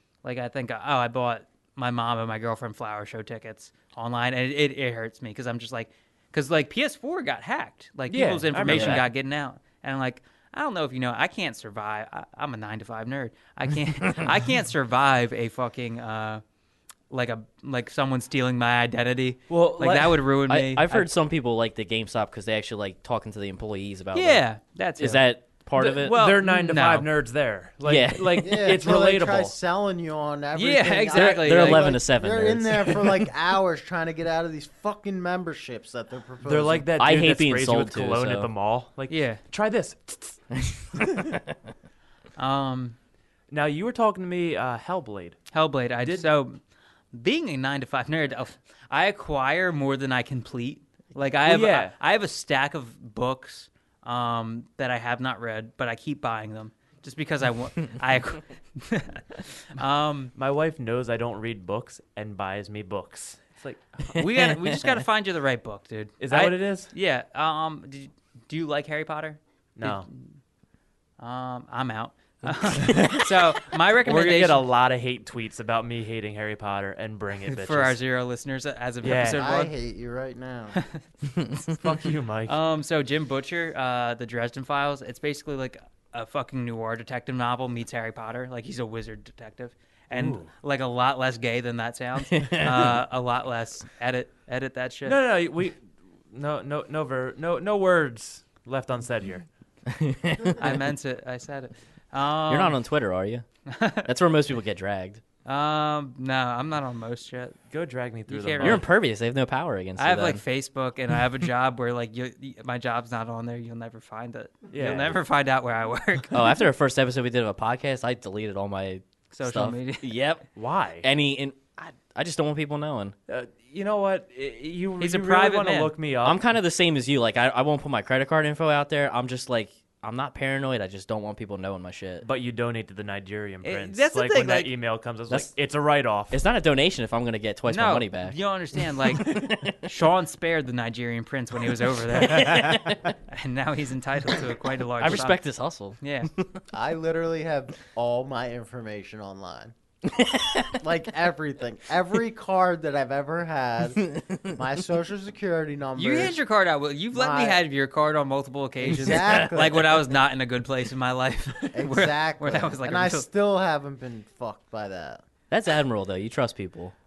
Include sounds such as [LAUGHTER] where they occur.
Like I think oh I bought my mom and my girlfriend flower show tickets online, and it, it, it hurts me because I'm just like because like PS4 got hacked, like Yeah, people's I remember information that. got getting out, and I'm like. I don't know if you know. I can't survive. I, I'm a nine to five nerd. I [LAUGHS] can't. I can't survive a fucking uh, like a like someone stealing my identity. Well, like, like- that would ruin me. I, have heard some people like the GameStop because they actually like talking to the employees about. like, yeah, that's is that part The- of it? well- They're nine to no. five nerds there. Like, Yeah. like Yeah, it's till They try relatable. selling you on everything. exactly. They're Like- 11 to 7. They're in nerds. there [LAUGHS] for like hours trying to get out of these fucking memberships that they're proposing. They're like that. Dude I hate that being sprays you sold with to, cologne at so- the mall. Like, Yeah. try this. um Now you were talking to me, uh, Hellblade. Hellblade. I so being a nine to five nerd, oh, I acquire more than I complete. Like I Well, have, yeah. I, I have a stack of books um, that I have not read, but I keep buying them just because I [LAUGHS] want. I acqu- [LAUGHS] um, My wife knows I don't read books and buys me books. It's like, we got we just got to find you the right book, dude. is that I- what it is? Yeah. Um. Do you, do you like Harry Potter? No, Um. I'm [LAUGHS] out. [LAUGHS] so my we're gonna recommendation get a lot of hate tweets about me hating Harry Potter and bring it, [LAUGHS] bitches. for our zero listeners as of Yeah. episode I one. hate you right [LAUGHS] now. [LAUGHS] Fuck you, Mike. Um, so Jim Butcher, uh, the Dresden Files. It's basically like a fucking noir detective novel meets Harry Potter. Like he's a wizard detective, and like a lot less gay than that [LAUGHS] sounds. uh, a lot less edit edit that shit. no, no, no, we, no, no, no, ver, no, no words left unsaid here. I meant it. I said it. Um, You're not on Twitter, [LAUGHS] are you? That's where most people get dragged. Um, no, I'm not on most shit. Go drag me through You the. can't mud. You're impervious. They have no power against Uh, I have you. like then. Facebook, and I have a [LAUGHS] job where like you, you- my job's not on there. You'll never find it. Yeah. You'll never find out where I work. [LAUGHS] oh, after our first episode we did of a podcast, I deleted all my Social stuff. media. Yep. Why? Eh. Any in. I, I just don't want people knowing. Uh, you know what? I- You, He's you a really private wanna man. look me up. I'm kind of the same as you. Like I, I won't put my credit card info out there. I'm just like I'm not paranoid. I just don't want people knowing my shit. but you donate to the Nigerian Eh, prince. that's the like thing, when like- that email comes, I was like, That's- it's a write-off. It's not a donation if I'm gonna get twice my money back. You don't understand. [LAUGHS] Like Sean spared the Nigerian prince when he was over [LAUGHS] there, and now he's entitled to quite a large. I respect [LAUGHS] this hustle. Sum. [LAUGHS] Yeah, I literally have all my [LAUGHS] information online. like everything, every card that I've [LAUGHS] ever had, my social security number. you hand your card out. Will you've let My- me have your card on multiple occasions. Exactly. Like when I was not in a good place in my life. [LAUGHS] Where- exactly. Where, that was like. and a I real- still haven't been fucked by that. That's admirable though. You trust people.